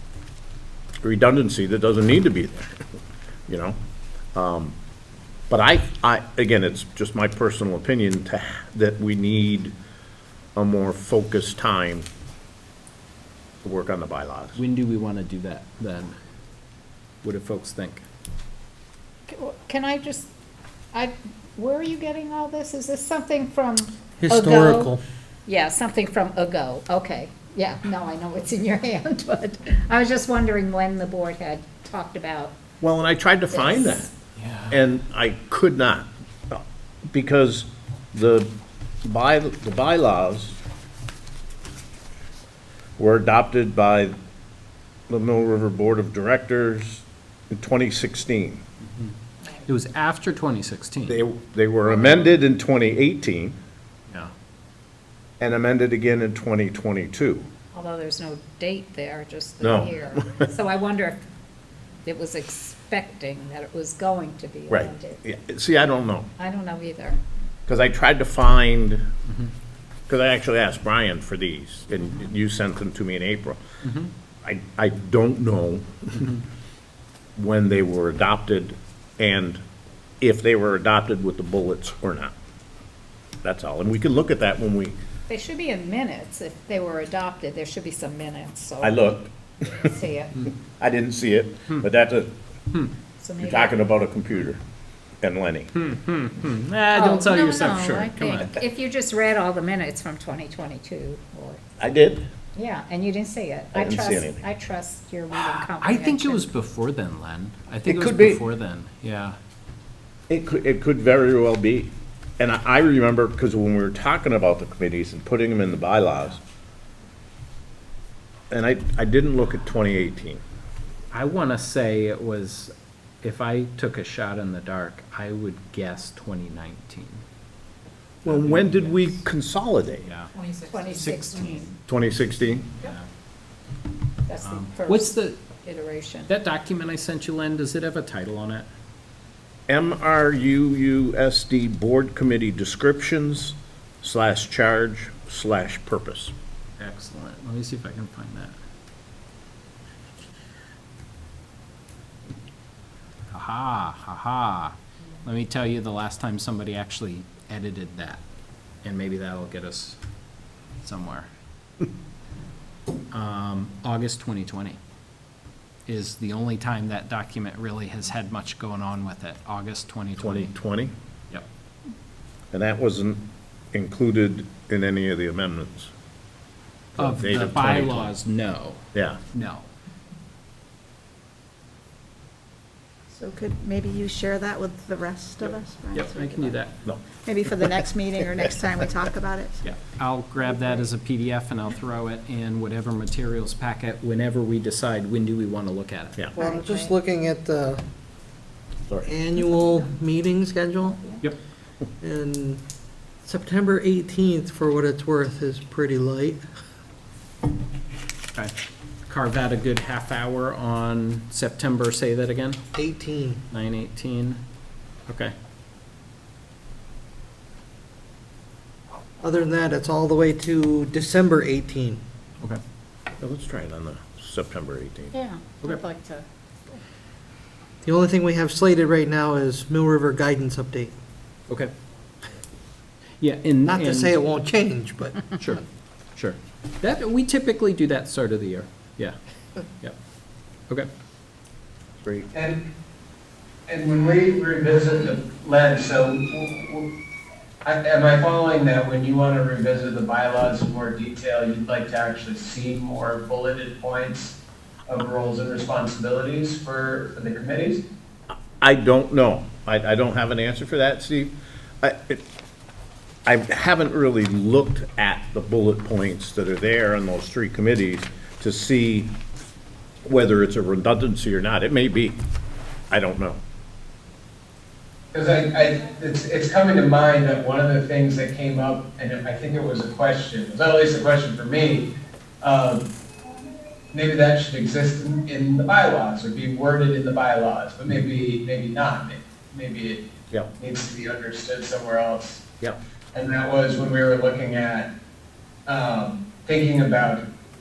redundancy that doesn't need to be there, you know? Um, But I, I, again, it's just my personal opinion to, ha- that we need a more focused time to work on the bylaws. When do we want to do that, then? What do folks think? Can I just, I, where are you getting all this? Is this something from? ago? Historical. Yeah, something from ago, okay. Yeah, no, I know it's in your hand, but I was just wondering when the board had talked about. Well, and I tried to find that, Yes. and I could not, because the by, the bylaws were adopted by the Mill River Board of Directors in 2016. It was after 2016. They, they were amended in 2018 Yeah. and amended again in 2022. Although there's no date there, just No. the year. So I wonder if it was expecting that it was going to be amended. Yeah, See, I don't know. I don't know either. Because I tried to find, because I actually asked Brian for these, and you sent them to me in April. I, I don't know when they were adopted and if they were adopted with the bullets or not. That's all. And we can look at that when we, They should be in minutes. If they were adopted, there should be some minutes, so. I looked, See it. I didn't see it, but that's a, So you're maybe- talking about a computer and Lenny. Nah, don't Oh, sell no, yourself no, I short, come on. think If you just read all the minutes from 2022, or, I did. yeah, and you didn't see it. I didn't see trust- anything. I trust your reading I comprehension. think it was before then, Len. I think It it could was be. before then, yeah. It could, it could very well be. And I, I remember, because when we were talking about the committees and putting them in the bylaws, and I, I didn't look at twenty eighteen. I want to say it was, if I took a shot in the dark, I would guess 2019, Well, when did we consolidate? yeah. 2016, Twenty sixteen? that's the Um, What's the, first iteration. that document I sent you, Len, does it have a title on it? MRUUSD Board Committee Descriptions slash Charge slash Purpose. Excellent. Let me see if I can find that. Haha, haha. Let me tell you the last time somebody actually edited that, and maybe that'll get us somewhere. Um, August 2020 is the only time that document really has had much going on with it, August 2020. Twenty twenty? Yep. And that wasn't included in any of the amendments. Of Date the of 2020. bylaws, no, Yeah. no. So could, maybe you share that with the rest of us? Brian, Yep, so we I can do that. No. Maybe for the next meeting or next time we talk about it? Yeah, I'll grab that as a PDF and I'll throw it in whatever materials packet whenever we decide when do we want to look at it. Yeah. Well, I'm just looking at the Sorry. annual meeting schedule, Yep. and September 18th, for what it's worth, is pretty light. Okay. Carve out a good half hour on September, say that again, 18. nine eighteen. Okay, Other than that, it's all the way to December 18. okay. Yeah, Let's try it on the September eighteenth. Yeah, I'd Okay. like to, The only thing we have slated right now is Mill River Guidance Update. Okay. Yeah, and. Not to and- say it won't change, but Sure, sure. That, we typically do that start of the year. Yeah, yep. Okay, Great. And, and when we revisit the lead, so w- w- I- am I following that when you want to revisit the bylaws in more detail, you'd like to actually see more bulleted points of roles and responsibilities for, for the committees? I don't know. I, I don't have an answer for that, Steve. I, it, I haven't really looked at the bullet points that are there on those three committees to see whether it's a redundancy or not. It may be. I don't know. Because I, I, it's, it's coming to mind that one of the things that came up, and I think it was a question, it was at least a question for me, um, maybe that should exist in, in the bylaws, or be worded in the bylaws, but maybe, maybe not, May- maybe it Yeah, needs to be understood somewhere else. yeah. And that was when we were looking at, um, thinking about